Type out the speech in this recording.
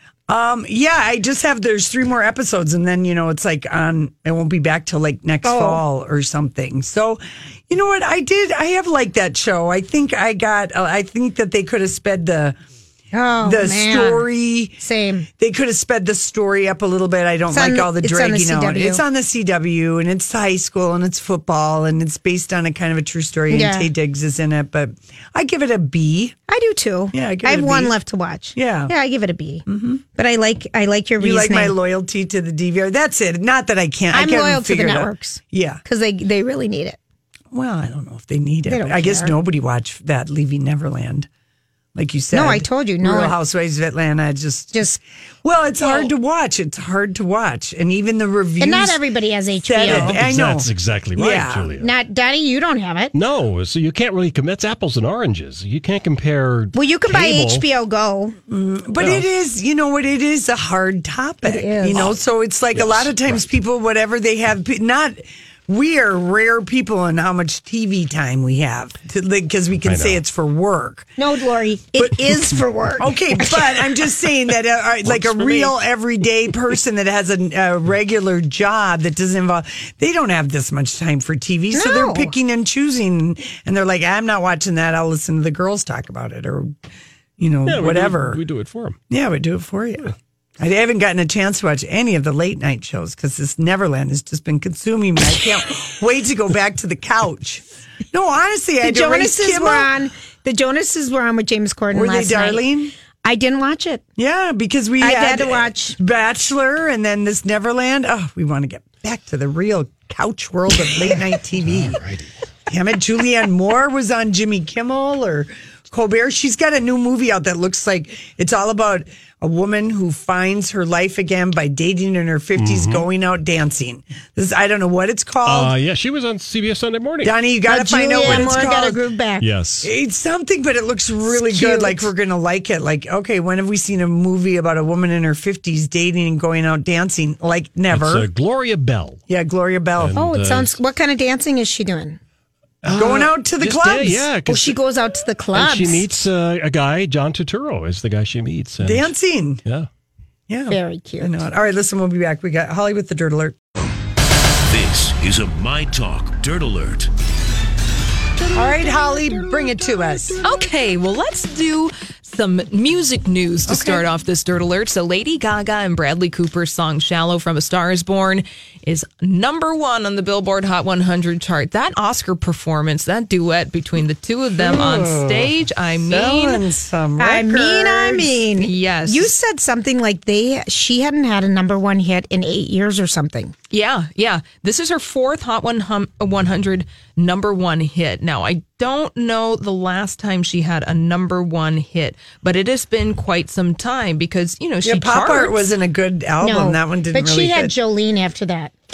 um, yeah. I just have there's three more episodes, and then you know it's like on. It won't be back till like next Oh. fall or something. So, you know what? I did. I have liked that show. I think I got. uh, I think that they could have sped the Oh, the man. story. Same. They could have sped the story up a little bit. I don't It's on like the- all the it's on the dragging out. CW. It's on the CW and it's high school and it's football and it's based on a kind of a true story Yeah. and Tay Diggs is in it, but I give it a B. I do too. Yeah, I give it have a one B. left to watch. Yeah. Mm-hmm. yeah, I give it a B. But I like I like your You like reasoning. my loyalty to the DVR. That's it. Not that I can't. I I'm can't loyal to the figure it out. networks. Yeah. because they they really need it. Well, I don't know if they need it. They don't I guess care. nobody watched that Leaving Neverland. Like you said. I told you, no Real one- Housewives of Atlanta just Just Well, it's hard to watch. It's hard to watch. And even the reviews and not everybody has said it. HBO. I know. That's exactly right, Yeah. Julia. Not Daddy, you don't have it. No, so you can't really compare. It's apples and oranges. You can't compare. Well, you can buy cable. HBO Go. But it is, you know what? It is a hard topic. You know, so it's like a lot of times people, whatever they have, pe- not. We are rare people in how much TV time we have because we can say it's for work. No, Lori, it is for work. Okay, but I'm just saying that uh, uh, like a real everyday person that has a, a regular job that doesn't involve, they don't have this much time for TV. So No. they're picking and choosing. And they're like, I'm not watching that. I'll listen to the girls talk about it or, you know, Yeah, we do- whatever. we do it for them. Yeah, we do it for you. I haven't gotten a chance to watch any of the late night shows because this Neverland has just been consuming me. I can't wait to go back to the couch. No, honestly, I The had to raise Jonases Kimmel. were on. The Jonases were on with James Corden Were they last night. Darlene? I didn't watch it. Yeah, because we I had, had to watch. Bachelor and then this Neverland. Oh, we want to get back to the real couch world of late night TV. Damn it, Julianne Moore was on Jimmy Kimmel or Colbert. She's got a new movie out that looks like it's all about a woman who finds her life again by dating in her 50s, going out dancing. This I don't know what it's Uh, Oh. called. yeah, she was on CBS Sunday Morning. Donnie, you got to find out what Julianne it's Moore got a called. groove back. Yes. It's something, but it looks really It's cute. good. Like we're gonna like it. Like, okay, when have we seen a movie about a woman in her fifties dating and going out dancing? Like never. It's uh, Gloria Bell. yeah, Gloria Bell. Oh, it And, uh, sounds. What kind of dancing is she doing? going out to the This clubs. Day, yeah. Uh, Oh, 'cause- she goes out to the and clubs. she meets uh, a guy, John Turturro is the guy she meets. and- Dancing. Yeah. Yeah. Very I cute. know it. All right, listen, we'll be back. We got Holly with the dirt alert. This is a My Talk Dirt Alert. All right, Holly, bring it to us. Okay, well, let's do some music news to start off this Dirt Alert. So, Lady Gaga and Bradley Cooper's song Shallow from A Star is Born is number one on the Billboard Hot 100 chart. That Oscar performance, that duet between the two of them on stage, I mean, Selling some I mean, I records. mean, Yes. You said something like they she hadn't had a number one hit in eight years or something. yeah, yeah. This is her fourth Hot 100 number one hit. Now, I don't know the last time she had a number one hit, but it has been quite some time because, you know, she Yeah, Pop Art charts. wasn't a good album. Oh, that one didn't But really she had fit. Jolene after that.